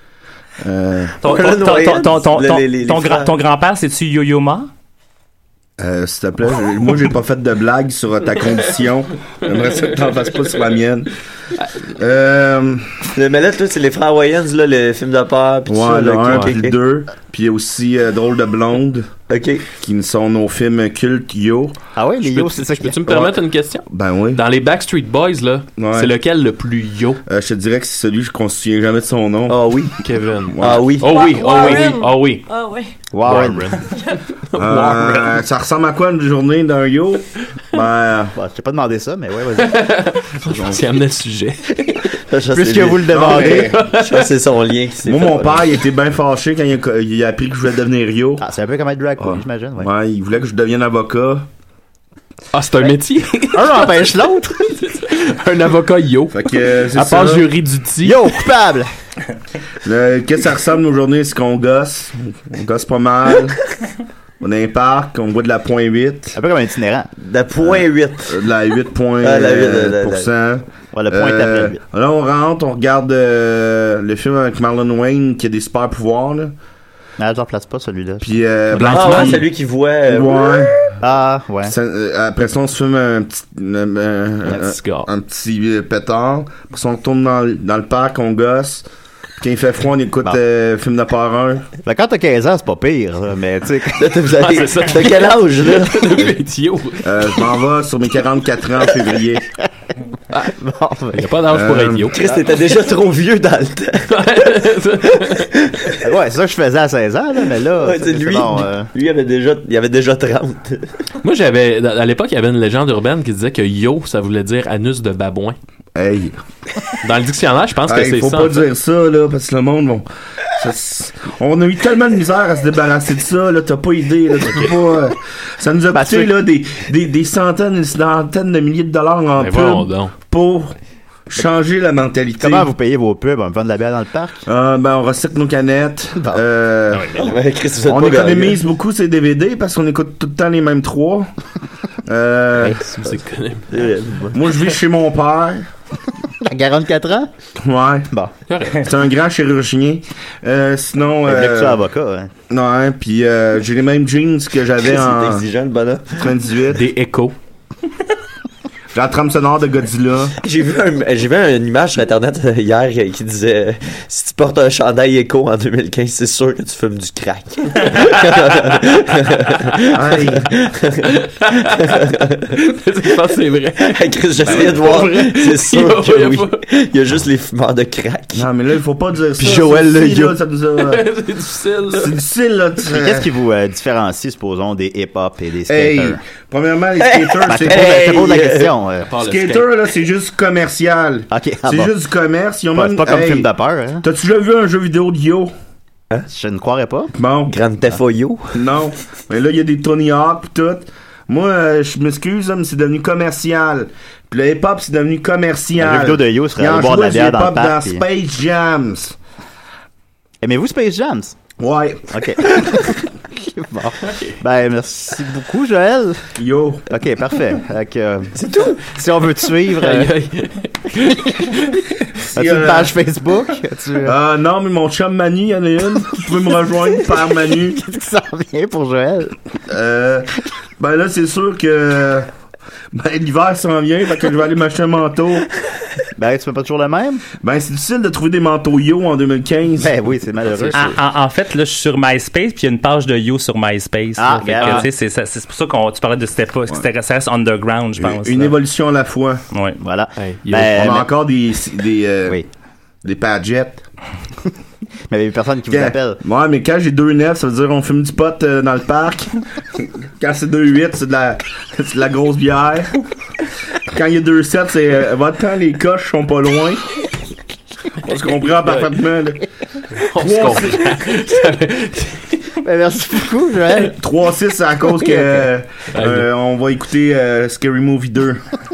Euh, Ton, ton, ton, ton, ton, ton, ton grand, ton grand-père, c'est-tu Yo-Yo Ma? Euh, S'il te plaît, je- moi j'ai pas fait de blague sur euh, ta condition. J'aimerais ça que t'en fasses pas sur la mienne. Euh... mais là, toi, c'est les frères Wayans, là, le film de peur. Puis Ouais, tout ça, le là, 1 ok, puis le ok. 2. Puis aussi euh, Drôle de Blonde. OK. Qui sont nos films cultes yo. Ah ouais, Je peux- je peux-tu me permettre une question? Ben oui. Dans les Backstreet Boys, là, c'est lequel le plus yo? Euh, je te dirais que c'est celui qu'on se souvient jamais de son nom. Ah oui. Kevin. Ah oui. Oh oui, oh oui, Warren. oh oui. Ah oui. Warren. Euh, Warren. ça ressemble à quoi une journée d'un yo? Ben. Bah, je t'ai pas demandé ça, mais ouais, vas-y. Je pense qu'il amenait le sujet. Puisque vous le demandez. c'est son lien qui s'est Moi, fait, mon ouais. père, il était bien fâché quand il a, il a appris que je voulais devenir yo. Ah, c'est un peu comme être drag queen, j'imagine. Ouais. il voulait que je devienne avocat. Ah, c'est un métier. Ben, Un empêche l'autre. un avocat yo. Fait que, euh, c'est à part ça. jury du tir. Yo, coupable! Le- Qu'est-ce que ça ressemble nos journées? C'est qu'on gosse. On gosse pas mal. On a un parc, on boit de la point 8. Un peu comme un itinérant. De la point 8. de la 8 point, Ah, la huit, euh, la- la- pour la- cent. Ouais, le point est après le huit. Euh, Là, on rentre, on regarde euh, le film avec Marlon Wayne qui a des super pouvoirs. Là. Ah, je ne replace pas celui-là. Puis, euh, Ah ouais, celui qui voit. euh, Ouais. Ah, ouais. Ça, euh, après ça, on se fume un petit, euh, euh, Un petit cigare. un petit, euh, pétard. Après ça, on retourne dans, le- dans le parc, on gosse. Quand il fait froid, on écoute euh, film de peur 1. Ben, quand t'as 15 ans, c'est pas pire, ça, mais tu sais. vous avez- Ah, c'est ça. T'as quel âge, là? Euh, je m'en vais sur mes 44 ans en février. Ah, ben. Il n'y a pas d'âge pour Euh, être yo. Chris, t'étais déjà trop vieux dans le temps. ouais, c'est ça que je faisais à 16 ans, là, mais là. Ouais, c'est- c'est c'est lui, bon, euh, lui, il avait déjà, il avait déjà 30. Moi, j'avais. À l'époque, il y avait une légende urbaine qui disait que yo, ça voulait dire anus de babouin. Hey. Dans le dictionnaire, je pense que Hey, c'est faut ça. pas en fait. dire ça, là, parce que le monde, bon, ça, c'est- on a eu tellement de misère à se débarrasser de ça, là, t'as pas idée, là, tu peux pas, euh, ça nous a Ben, coûté, tu- là, des, des, des centaines et des centaines de milliers de dollars en Ben, pub voyons donc. pour changer la mentalité. Comment vous payez vos pubs? On vend de la bière dans le parc? Euh, ben, on recycle nos canettes, euh, Ouais, Chris, vous êtes on pas économise beaucoup ces DVD parce qu'on écoute tout le temps les mêmes trois. Euh, C'est connu. gagné. moi, je vis chez mon père. À 44 ans? Ouais. Bon. Correct. C'est un grand chirurgien. Euh, sinon. Il voulait que tu sois Euh, avocat, hein. non, hein, puis euh, j'ai les mêmes jeans que Chris, j'avais il est en exigeant, le bonhomme. 98. Des échos. La trame sonore de Godzilla. J'ai vu, un- j'ai vu une image sur Internet euh, hier euh, qui disait euh, Si tu portes un chandail éco en 2015, c'est sûr que tu fumes du crack. Aïe. Je pense que c'est vrai. Chris, Ben, j'essayais de voir. C'est sûr que oui. Il y a juste les fumeurs de crack. Non, mais là, il faut pas dire ça. Puis Joël C'est Le ici, Yo. là, ça nous a- C'est difficile, là. C'est difficile, là. tu- Qu'est-ce qui vous euh, différencie, supposons, des hip-hop et des skaters? Hey, premièrement, Ah, les skaters, Ben, c'est t'es pas- t'es pas la Hey, question, euh. Skater, là, c'est juste commercial. Ok, ah c'est bon. juste du commerce. Ils ont Pas- même- pas comme hey, film de peur, hein? T'as-tu déjà vu un jeu vidéo de Yo? Je ne croirais pas. Bon. Grande Yo? Non. Mais là, il y a des Tony Hawk pis tout. Moi, euh, je m'excuse, là, mais c'est devenu commercial. Puis le hip-hop, c'est devenu commercial. Le jeu vidéo de Yo serait Ils en aller boire de la jouaient du bière dans le hip-hop parc, dans puis- Space Jams. Aimez-vous Space Jams? Ouais. OK. Bon. Ben, merci beaucoup, Joël. Yo. OK, parfait. C'est tout. Si on veut te suivre, euh, as-tu une euh, page Facebook? As-tu, euh, Euh, non, mais mon chum Manu, il y en a une. Vous pouvez me rejoindre par Manu. Qu'est-ce qui s'en vient pour Joël? Euh, ben là, c'est sûr que... Ben, l'hiver s'en vient, fait que je vais aller m'acheter un manteau. Ben, tu fais pas toujours le même? Ben, c'est difficile de trouver des manteaux yo en 2015. Ben oui, c'est malheureux. Ah, En, en- en fait, là, je suis sur MySpace, puis il y a une page de You sur MySpace. Ah, là. Fait que, regarde. tu sais, c'est ça- c'est pour ça qu'on tu parlais de c'était pas, c'était ça reste underground, je pense. Une là. Ben, évolution à la fois. Ouais. Voilà. Yo. on a mais- encore des des euh, des pagettes. mais il n'y a personne qui vous appelle. Ouais, mais quand j'ai 2-9, ça veut dire on fume du pot euh, dans le parc. quand c'est 2-8, c'est de, la, c'est de la grosse bière. quand il y a 2-7, c'est euh, va-t'en, les coches sont pas loin. On se comprend parfaitement. là. On se Ben, merci beaucoup, Joël. 3-6, c'est à cause que Oui, ok. euh, euh, on va écouter euh, Scary Movie 2.